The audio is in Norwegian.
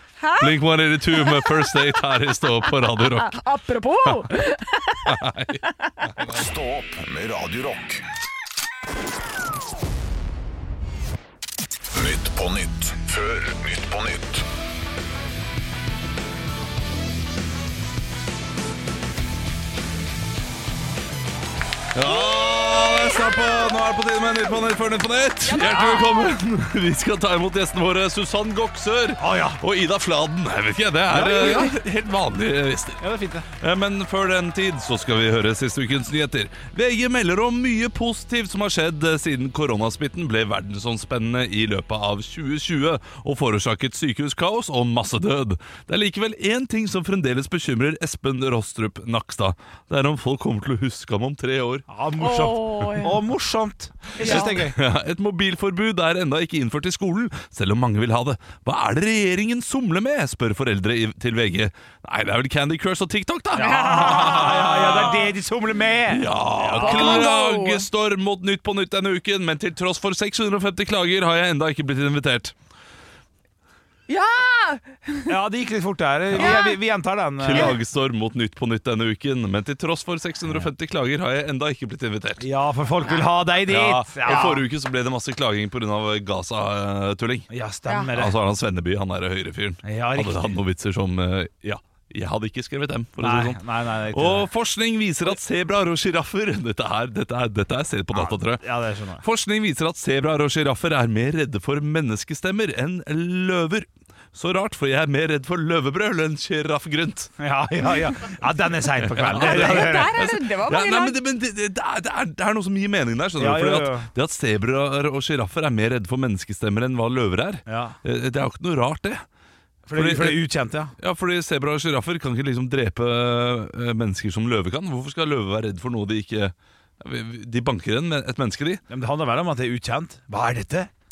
Hæ? Blink 182 med First Date her i stå på Radio Rock. Apropos! Stå opp med Radio Rock. Nytt på nytt før Nytt på nytt. Ja, det er snart på. Nå er det på tide med Nytt på Nytt før Nytt på Nytt. Hjertelig velkommen. Vi skal ta imot gjestene våre Susann Goksør og Ida Fladen. Jeg vet ikke, det er Ja, ja. eh, helt vanlige gjester. Ja, det er fint, det. Eh, Men før den tid så skal vi høre siste ukens nyheter. VG melder om mye positivt som har skjedd eh, siden koronasmitten ble verdensomspennende i løpet av 2020 og forårsaket sykehuskaos og masse død. Det er likevel én ting som fremdeles bekymrer Espen Rostrup Nakstad. Det er om folk kommer til å huske ham om tre år. Ja, morsomt. Åh, ja. Å, morsomt. Jeg syns det er gøy. Ja, Et mobilforbud er ennå ikke innført i skolen, selv om mange vil ha det. Hva er det regjeringen somler med, spør foreldre i- til VG. Nei, det er vel Candy Crush og TikTok, da. Ja, ja, ja, det er det de somler med. Ja, Ah, klagestorm mot Nytt på Nytt denne uken, men til tross for 650 klager har jeg enda ikke blitt invitert. ja! Ja, det gikk litt fort der. Vi, vi, vi gjentar den. eh. Klagestorm mot Nytt på Nytt denne uken, men til tross for 650 klager har jeg enda ikke blitt invitert. Ja, for folk vil ha deg Ja, dit. og Forrige uke så ble det masse klaging pga. Gaza-tulling. Ja, stemmer det. Altså Erland Svenneby, han derre høyrefyren. Ja, riktig. hadde hatt noen vitser som eh, Ja, jeg hadde ikke skrevet dem, for å Nei, si det sånn. nei, nei. det er ikke Og forskning viser at sebraer og sjiraffer dette, er- dette, er- dette er sett på data, tror jeg. det. Ja, det skjønner jeg. Forskning viser at sebraer og sjiraffer er mer redde for menneskestemmer enn løver. Så rart, for jeg er mer redd for løvebrøl enn sjiraffgrynt. Ja, ja, ja. ja, den er seint på kvelden. Ja, Ja, det, der er det, det var mange Ja, nei, men lag. det, men det, det, det, er, det, er, det er noe som gir mening der. skjønner Ja, du? Fordi ja, ja. At, det at sebraer og sjiraffer er mer redde for menneskestemmer enn hva løver er, Ja. eh, det er jo ikke noe rart, det. for det, for det er ukjent, ja. Ja, fordi Sebraer og sjiraffer kan ikke liksom drepe eh, mennesker som løver kan. Hvorfor skal løver være redd for noe de ikke De banker en, et menneske, de. Ja, Men det handler vel om at det er ukjent. Hva er dette?